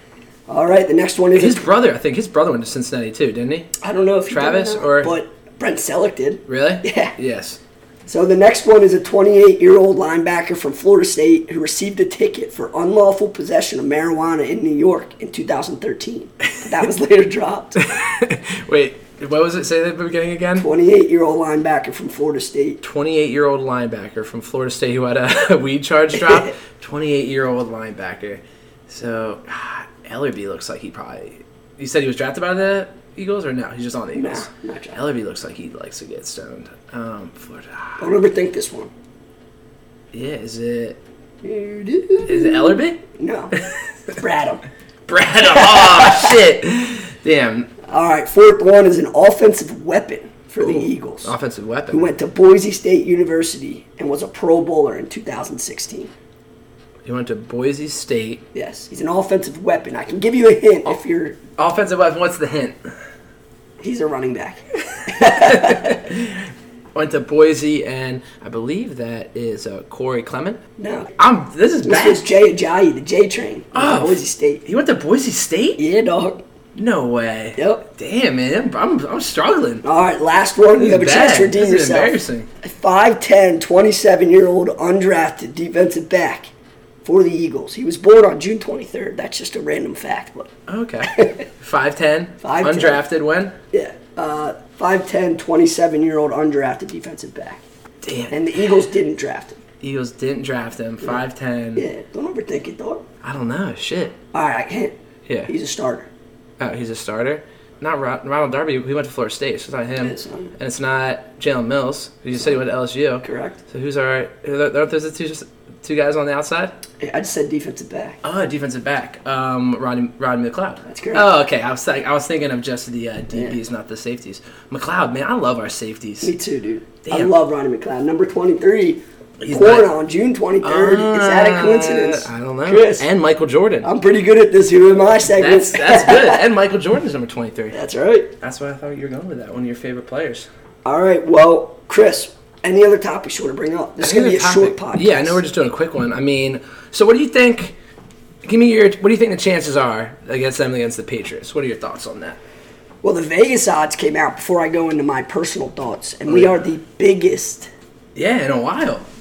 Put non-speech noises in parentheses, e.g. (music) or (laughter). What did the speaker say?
All right. The next one is His brother, I think his brother went to Cincinnati too, didn't he? I don't know if he did Travis not, or- but Brent Selleck did. Really? Yeah. Yes. So the next one is a 28 year old linebacker from Florida State who received a ticket for unlawful possession of marijuana in New York in 2013. That was later dropped. Wait, what was it? Say that at the beginning again. 28 year old linebacker from Florida State. 28 year old linebacker from Florida State who had a (laughs) weed charge (laughs) drop. 28 year old linebacker. So, ah, Ellerby looks like he probably. You said he was drafted by the Eagles or no? He's just on the Eagles. not drafted. Ellerby looks like he likes to get stoned. Um, Florida. Don't overthink this one. Yeah, is it. Is it Ellerby? No. Bradham. (laughs) Brad. Oh, shit. Damn. All right, fourth one is an offensive weapon for the Eagles. Offensive Who weapon. went to Boise State University and was a Pro Bowler in 2016. he went to Boise State. Yes, he's an offensive weapon. I can give you a hint if you're. Offensive weapon, what's the hint? He's a running back. Went to Boise, and I believe that is uh, Corey Clement. No, I'm. This is this bad. was Jay Ajayi, the J Train, Oh. Boise State. he went to Boise State. Yeah, dog. No way. Yep. Damn, man, I'm, I'm, I'm struggling. All right, last one. This is You have a chance bad. to redeem This is yourself. embarrassing. 5'10", 27-year-old undrafted defensive back for the Eagles. He was born on June 23rd. That's just a random fact, but (laughs) Okay. 5'10", 5'10". undrafted when? yeah. Uh, 5'10", 27-year-old undrafted defensive back. Damn. And the Eagles didn't draft him. Eagles didn't draft him. 5'10". Yeah, don't overthink it, dog. I don't know. Shit. All right, I can't. Yeah. He's a starter. Oh, he's a starter. Not Ro- Ronald Darby. He went to Florida State, so it's not him. Yeah, it's not him. and it's not Jalen Mills. Who you said he went to LSU. um, Correct. So who's our? Are there, are those the two two guys on the outside? I just said defensive back. Oh, defensive back. Um, Rodney Rodney McLeod. That's correct. Oh, okay. I was th- I was thinking of just the uh, DBs, not the safeties. McLeod, man, I love our safeties. Me too, dude. I Damn. love Ronnie McLeod. Number 23, He's born not- on June 23rd. Is that a coincidence? Uh, I don't know. Chris, And Michael Jordan. I'm pretty good at this. Who am I segment? that's that's (laughs) good. And Michael Jordan is number twenty three. That's right. That's why I thought you were going with that. One of your favorite players. All right. Well, Chris, any other topics you want to bring up? This is going to be a short podcast. Yeah, I know we're just doing a quick one. I mean, so what do you think? Give me your. What do you think the chances are against them against the Patriots? What are your thoughts on that? Well, the Vegas odds came out before I go into my personal thoughts, and we are the biggest, Yeah, in a while.